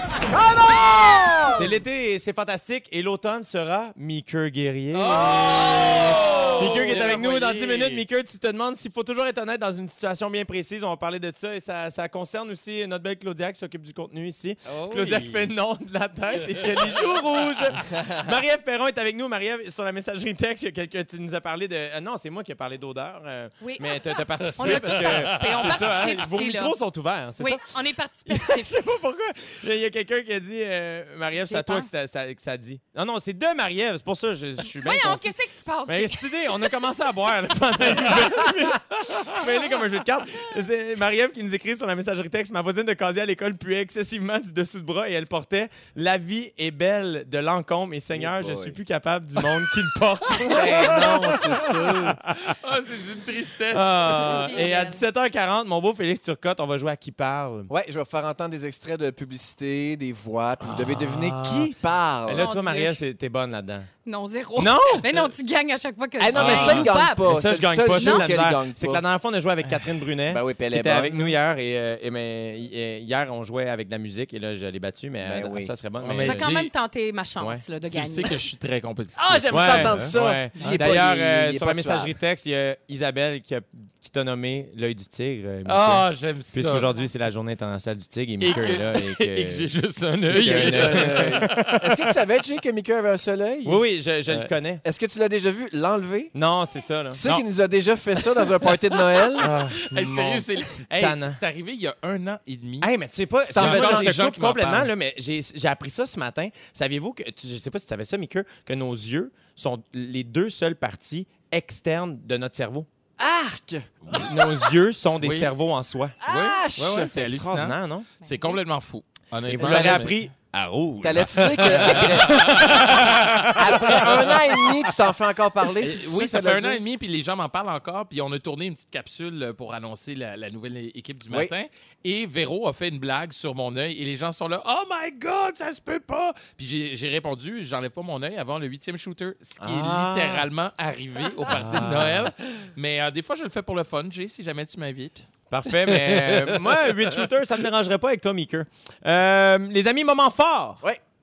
C'est l'été, et c'est fantastique. Et l'automne sera Mickey Guerrier. Mickey qui il est a avec nous dans 10 envoyé. minutes. Mickey, tu te demandes s'il faut toujours être honnête dans une situation bien précise. On va parler de ça et ça, ça concerne aussi notre belle Claudia qui s'occupe du contenu ici. Oh oui. Claudia qui fait non de la tête et qui a les joues rouges. Marie-Ève Perron est avec nous. Marie-Ève, sur la messagerie texte, il y a quelqu'un tu nous as parlé de. Ah non, c'est moi qui ai parlé d'odeur. euh, Oui. Mais t'as t'as On participé a parce tous que. participé. On C'est ça, hein? participe Vos ici, là. micros sont ouverts, c'est Oui, ça? on est Je participatif. sais pas pourquoi. Il y a quelqu'un qui a dit, euh, Marie-Ève, c'est J'ai à toi peur. que ça, ça- que ça dit. Non, non, c'est de Marie-Ève, c'est pour ça que je, je suis bien Voyons, confus. qu'est-ce qui se passe? Mais cette idée, on a commencé à boire là, pendant une mêlée comme un jeu de cartes. C'est Marie-Ève qui nous écrit sur la messagerie texte Ma voisine de casier à l'école puait excessivement du dessous de bras et elle portait La vie est belle de Lancôme et Seigneur, Oh je boy. suis plus capable du monde qui le porte. Ben non, c'est sûr. Ah, c'est d'une tristesse. Ah, vie est et à belle. 17h40, mon beau Félix Turcotte, on va jouer à qui parle. Ouais, je vais vous faire entendre des extraits de publicité, des voix, puis vous devez Ah. deviner qui Mais parle. Mon là, toi, Dieu. Marie-Ève, c'est- t'es bonne là-dedans. Non, zéro. Non! Mais non, tu gagnes à chaque fois que Ah non, tu mais gagnes. ça, il gagne pas. Mais ça, C'est je le gagne seul pas. C'est jeu la auquel il misère. gagne C'est que pas. la dernière fois, on a joué avec Catherine Brunet. Ben oui, puis elle qui est était bonne. avec nous hier et, euh, et mais, hi- euh, hier on jouait avec de la musique et là je l'ai battu mais Ben euh, oui. ça serait bon Ouais, Je mais vais quand J'ai- même tenter ma chance Ouais. là, de Tu le sais gagner. que je suis très compétitif. Ah, j'aime Ouais, ça entendre ça. ouais. Il est pas- D'ailleurs, il- euh, il est sur pas la messagerie texte, il y a Isabelle qui, a- qui t'a nommé l'œil du tigre. euh, Mickey. Ah, j'aime ça. Puisqu'aujourd'hui, c'est la journée internationale du tigre et Et Mickey que, est là. Et que... et que j'ai juste un Il œil. y a Il juste y a un œil. Euh, Est-ce que tu savais, Jay, que Mika avait un seul œil? Oui, oui, je, je Ouais. Euh, le connais. Est-ce que tu l'as déjà vu l'enlever? Non, c'est ça. Là. Tu sais Non. qu'il nous a déjà fait ça dans un party de Noël? Hey, sérieux, c'est le- Hey, tannant. c'est arrivé il y a un an et demi. Hey, mais tu sais pas, C'est en excuse-moi, faisant les je te gens coupe qui m'en complètement, parlent. là, mais j'ai j'ai appris ça ce matin. Saviez-vous que, tu- je sais pas si tu savais ça, mais que, que nos yeux sont les deux seules parties externes de notre cerveau. Arc! Nos yeux sont des Oui. cerveaux en soi. Hache! Ouais, ouais, C'est c'est hallucinant. extraordinaire, non? C'est complètement fou. Et honnêtement. vous l'avez Mais- appris à rouge. T'allais-tu dire que après, après un an et demi, tu t'en fais encore parler? si Euh, tu sais oui, ça que t'as fait un an dit? et demi, puis les gens m'en parlent encore. Puis on a tourné une petite capsule euh, pour annoncer la, la nouvelle é- équipe du Oui. matin. Et Véro a fait une blague sur mon œil. Et les gens sont là, Oh my God, ça se peut pas. Puis j'ai- j'ai répondu, J'enlève pas mon œil avant le huitième shooter, ce qui Ah. est littéralement arrivé au party de Noël. Mais euh, des fois, je le fais pour le fun, Jay, si jamais tu m'invites. Parfait, mais euh, moi, 8 shooters, ça ne me dérangerait pas avec toi, Mickey. Euh, les amis, moment fort. Oui.